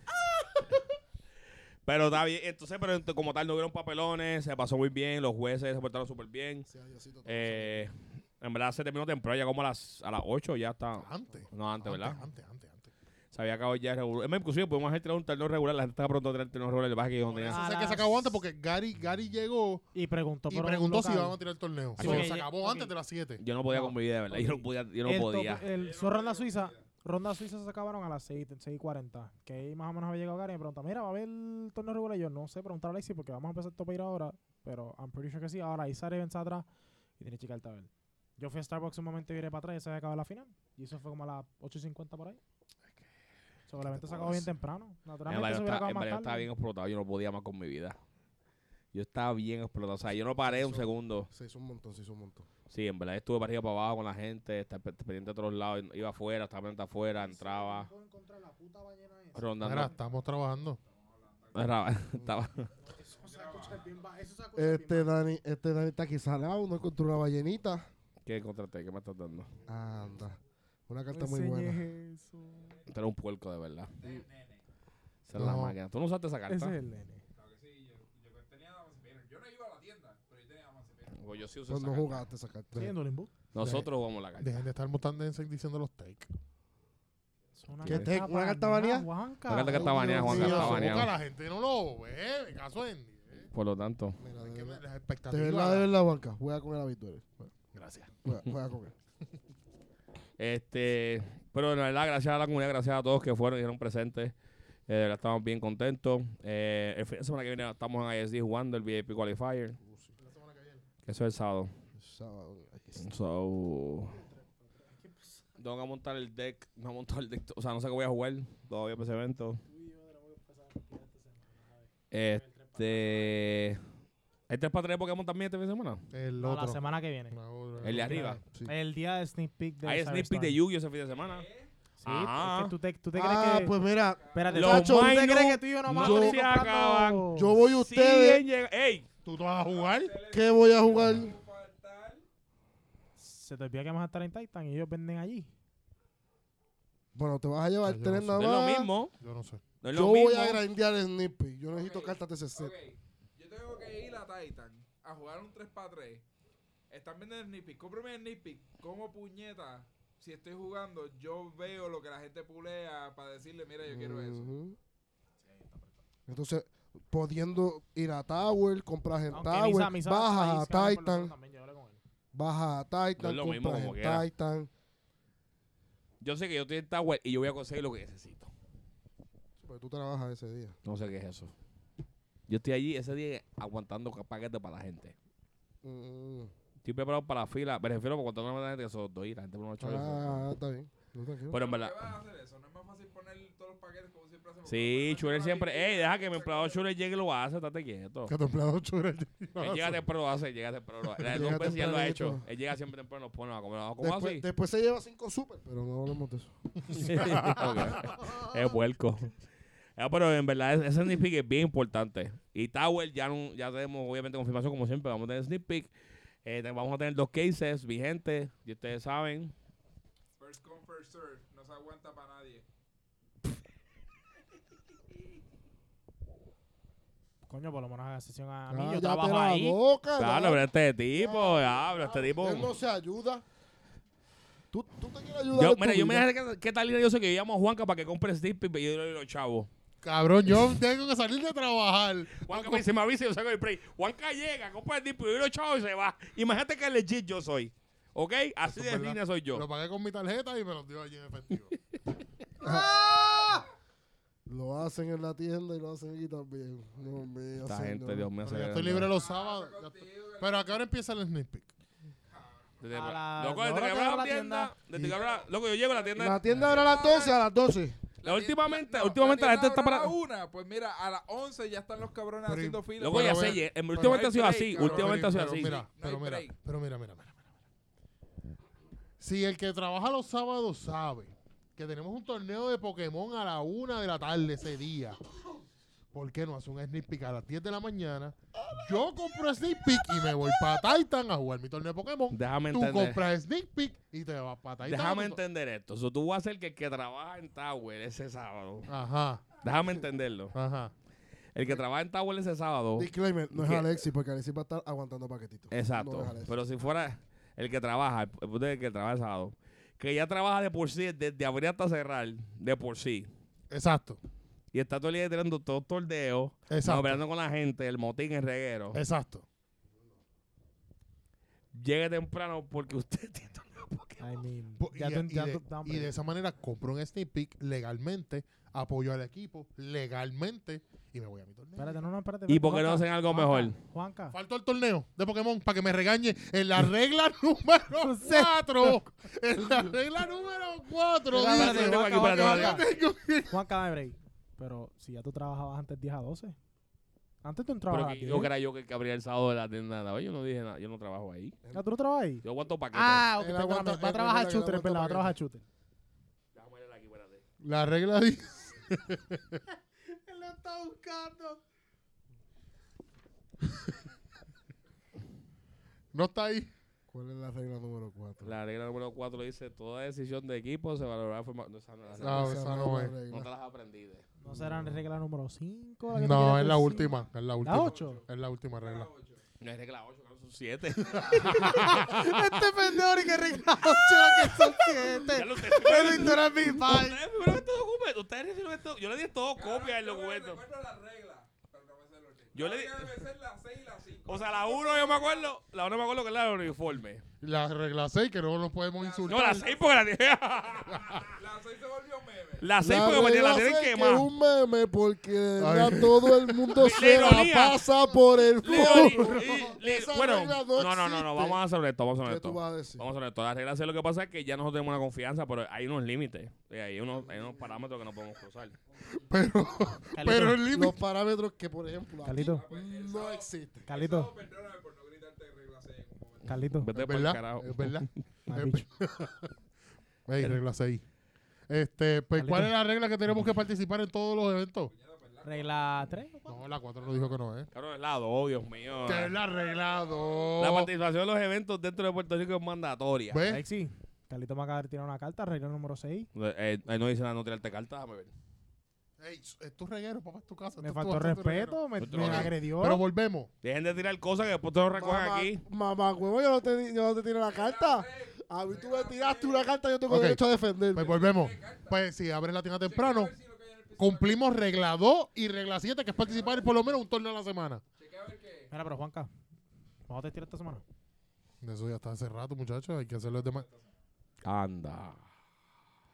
Pero está bien, entonces, pero ent- como tal, no hubieron papelones, se pasó muy bien, los jueces se portaron súper bien. Sí, adiosito, todo Eh, en verdad se terminó temprano, ya como a las, a las 8 ya está. Antes. No, antes, ¿verdad? Antes, antes, antes. Se había acabado ya el regular. Es más, inclusive podemos hacer un torneo regular, la gente estaba pronto a tener el torneo regular, el baje que yo no Por tenía. eso A sé que las- se acabó antes porque Gary, Gary llegó Y preguntó y por un preguntó si local. íbamos a tirar el torneo. Ay, So, ok, se ya- acabó ok. antes de las 7. Yo no podía No, con mi vida, de verdad. Yo no podía, yo El no top- podía. El Zorro en la Suiza Ronda Suiza se acabaron a las 6, 6.40. Que ahí más o menos había llegado Gary y me pregunta, mira, ¿va a haber el torneo regular? Y yo no sé, preguntar a Alexis porque vamos a empezar el tope ir ahora. Pero I'm pretty sure que sí. Ahora Isar vence atrás y tiene chica el tabel. Yo fui a Starbucks un momento y viré para atrás y se había acabado la final. Y eso fue como a las 8.50 por ahí. Seguramente se acabó bien temprano. En Naturalmente verdad, se yo estaba, hubiera acabado en más verdad yo estaba tarde. bien explotado, yo no podía más con mi vida. Yo estaba bien explotado, o sea, yo no paré un Eso- segundo. Se hizo un montón, se hizo un montón. Sí, en verdad estuve para arriba para abajo con la gente, estaba pe- pendiente de todos lados, iba afuera, estaba pendiente afuera, entraba, rondando. Mira, estamos trabajando. Era- estaba- Este Dani, este Dani está aquí salado, no encontró una ballenita. ¿Qué contraté? ¿Qué me estás dando? Anda. Una carta muy buena. Tú eres un puerco de verdad. Esa es No. la máquina. Tú no usaste esa carta. Ese es el nene. Claro que sí, yo, yo tenía Emancipator. Yo no iba a la tienda, pero yo tenía Emancipator. Pues yo sí usé Pues esa no carta. jugaste esa carta. Sí, en Dueling Book. Nosotros jugamos la carta. Dejen de estar mutando en diciendo los takes. Es una ¿Qué te- una para carta nada, baneada? Juanca. Una carta que está Ay, baneada, Ah, Dios Juan mío, Carlos. Está se Boca, baneada. la gente no lo ve, me caso en eh. Por lo tanto. Mira, Es de que verdad. las De verdad, de expectativas. verdad, Juanca. Juega con el habitual. Gracias. Juega, juega con él. Este, pero en verdad, gracias a la comunidad, gracias a todos que fueron y hicieron presentes. Eh, de verdad, estamos bien contentos. Eh, el fin de semana que viene estamos en ISD jugando el VIP Qualifier. Uh, Que eso es el sábado. Sábado, ahí está. So. Tengo que montar el deck. No he montado el deck. to- O sea, no sé qué voy a jugar todavía para ese evento. Este. ¿Este es para tres Pokémon también este fin de semana? El No, la otro. semana que viene. La otra. El de arriba. Sí. El día de sneak peek de Hay sneak peek Cyberstorm. de Yu-Gi-Oh! ese fin de semana. Sí, Ajá. es que tú te, tú te crees Ah, que... pues mira, espérate, los Tacho, ¿tú te minus crees que tú y yo nos vamos a no venir se comprando- acaban. yo voy a ustedes. Siguen llega- ¡Ey! ¿Tú te vas a jugar? eh. ¿Qué voy a jugar? Se te olvida que vamos a estar en Titan y ellos venden allí. Bueno, te vas a llevar Yo tres no No nada es lo más. mismo. Yo no sé. No es Yo lo voy mismo. a grandear el Snippy. Yo necesito Ok. cartas de ese set. Ok, yo tengo que ir a Titan a jugar un 3x3. Están vendiendo el Nippic. Cómprame el Nippic. Como puñeta, si estoy jugando, yo veo lo que la gente pulea para decirle, mira, yo quiero Mm. eso. Ujú. Entonces, pudiendo ir a Tower, comprar en Aunque Tower, Misa- Misa baja ahí a se gana por los Titan, dos también, yo hablé con él. baja a Titan, lo mismo compras como en quiera. Titan. Yo sé que yo estoy en Tower y yo voy a conseguir lo que necesito. Pero Pues tú trabajas ese día. No sé qué es eso. Yo estoy allí ese día aguantando ca- paquetes para la gente. Mm. Estoy preparado para la fila. Me refiero para contarme a la gente que son dos y la gente por unos chavos. Ah, está bien. No, tranquilo. Pero en ¿Por verdad. qué vas a hacer eso? No es más fácil poner todos los paquetes como siempre hacemos. Sí, Chuler Chuler siempre. eh. Ey, deja que mi empleado Chuler llegue y lo hace, estate quieto. Que tu empleado chura. Él llega temprano, lo hace, llega temprano. Lo hace. Llega Dos veces ya lo ha tempranito. hecho. Él llega siempre temprano, nos pone a comer. ¿Cómo Después, así? después se lleva cinco super, pero no hablemos de eso. Ok. Es puerco. Ah, pero en verdad ese- ese sneak peek es bien importante. Y Tower ya, no, ya tenemos obviamente confirmación como siempre. Vamos a tener sneak peek. Eh, te- vamos a tener dos cases vigentes. Y ustedes saben. First come, first serve. No se aguanta para nadie. Coño, por lo menos haga sesión a mí. Ah, Yo ya te trabajo la ahí. boca. Claro, ya. pero este tipo, habla, este tipo. Él no se ayuda. Tú, tú te quieres ayudar. Yo, en tu mira, yo me vida. dejé que, que tal idea yo sé que yo llamo a Juanca para que compre sneak peek y yo le doy los chavos. Cabrón, yo tengo que salir de trabajar. Juanca me dice, me avisa y yo saco el break. Juanca llega, compra el tipo, yo lo chavo y se va. Imagínate que legit yo soy. ¿Ok? Así Eso es de verdad. línea soy Lo yo. pagué con mi tarjeta y me los dio allí en efectivo. Lo hacen en la tienda y lo hacen aquí también. Dios mío. Esta gente, señor. Dios mío, Pero se ya ve- estoy libre los sábados. ya estoy- Contigo, Pero a qué hora empieza el sneak peek. Desde- A la- Loco, no, desde no que te abra la abro la tienda. tienda. Desde que abra- Loco, yo llego a la tienda. La tienda abre a las 12, a las 12. La últimamente, tienda- no, últimamente la gente está tienda para. abre a la una, pues mira, a las 11 ya están los cabrones Pero- haciendo fila. Loco, ya Pero sé, ven- ye- en- pero últimamente no ha sido hay así. break, cabrón. Últimamente ha sido pero así. Mira, No pero hay mira, break. pero mira, mira, mira, mira, mira. Si el que trabaja los sábados sabe que tenemos un torneo de Pokémon a la una de la tarde ese día, ¿por qué no hace un sneak peek a las 10 de la mañana? Yo compro sneak peek y me voy para Titan a jugar mi torneo de Pokémon. Déjame Tú entender. compras sneak peek y te vas para Titan. Déjame a tu- entender esto. So, tú vas a ser que el que trabaja en Tower ese sábado. Ajá, Déjame entenderlo. ajá. El que trabaja en Tower ese sábado. Disclaimer, no es ¿Qué? Alexis, porque Alexis va a estar aguantando paquetitos. No Exacto. es Alexis. Pero si fuera el que trabaja, el punto es el que trabaja el sábado, que ya trabaja de por sí, desde abrir hasta cerrar, de por sí, Exacto, y está todo el día tirando todos tordeos, exacto, Eh. hablando con la gente, el motín, el reguero, exacto. llegue temprano porque usted tiene torneo de Pokémon. I mean, Po- ya Pues, y, te- y ya de, te dan y de break. esa manera compro un sneak peek legalmente, apoyo al equipo legalmente y me voy a mi torneo. Espérate, no, no, espérate. ¿Y espérate, por qué no Juanca, hacen algo Juanca, mejor? Juanca. Falto el torneo de Pokémon para que me regañe en la regla número 4. En la regla número 4. Espérate, Espérate, espérate, espérate, Juanca, espérate, Juanca. Juanca, dame break. Pero si ya tú trabajabas antes 10 a 12. Antes tú entrabas Pero a las que yo 10. que era yo que que abría el sábado de la tienda de la vez, Yo no dije nada, yo no trabajo ahí. Ah, ¿Tú no trabajas ahí? Yo aguanto paquetes. Ah, ok, Él perdóname, aguanta- va a él trabajar aguanta- él shooter, perdón, va a aguanta trabajar shooter. Déjame leerla aquí, espérate. La regla dice. Él lo está buscando. No está ahí. ¿Cuál es la regla número 4? La regla número 4 dice, toda decisión de equipo se valorará de forma... No, esa no, es la Ah. No, regla. esa no es. No te las aprendiste. ¿No será la regla número 5? No, es la última. Es la última. ¿La 8? Es la última regla. No es regla 8, claro, son 7. Este pendejo ni que regla 8 que son 7. Pero tú eres mi padre. Ustedes vieron este documento, ustedes recibieron esto. Yo le di todo copia del yo me documento. recuerdo la regla, pero no me sé los chistes. Yo le di- Creo que debe ser la 6 y la 5. O sea, la 1 yo me acuerdo, la 1 me acuerdo que era el uniforme. La regla 6, que no nos podemos No, insultar. la 6 porque la tienen. La 6 se volvió meme. La 6 porque la tienen- la tienen Es quemada. un meme porque Ay. ya todo el mundo se la ironía. pasa por el Leoni- culo. y- le- Esa Bueno, regla no, no no, no, no, existe. vamos a hacer esto, vamos a hacer ¿Qué tú esto. vas a decir? Vamos a hacer esto. La regla es lo que pasa es que ya nosotros tenemos una confianza, pero hay unos límites. Y Hay unos, hay unos parámetros que no podemos cruzar. Pero, pero el límite. Los parámetros que, por ejemplo, aquí Carlito. no existen. Eso, Carlito, perdóname por no gritarte regla 6 en un momento. Carlito, Vete Es por el verdad. carajo. Es verdad. mal Eh, bicho. Ey, regla 6. Este, pues, ¿cuál es la regla que tenemos que participar en todos los eventos? Regla 3. No, la 4 no dijo que no, ¿eh? Cabrón, es la 2, Dios mío. Que es la regla dos. La participación en los eventos dentro de Puerto Rico es mandatoria. ¿Ves? Alexi, Carlito me acaba de tirar una carta, regla número 6. Eh, eh, no dice nada, no tirarte cartas, déjame ver. Ey, es tu reguero, papá, es tu casa. Me tú- tú faltó haces tu reguero. respeto, me, Yo te me lo digo. agredió. Pero volvemos. Dejen de tirar cosas que después te lo recogen Mamá- aquí. Mamá, huevo, yo no te, di- yo no te tiré la carta. A mí tú me tiraste una carta, yo tengo Ok. derecho a defender. Pues volvemos. Pues si abres la tienda temprano, Chequea a ver si lo que hay en el piso. cumplimos regla 2 y regla 7, que es participar en por lo menos un torneo a la semana. Chequea a ver qué. Mira, pero Juanca, vamos a testear esta semana. Eso ya está hace rato, muchachos. Hay que hacerlo de ma- Anda.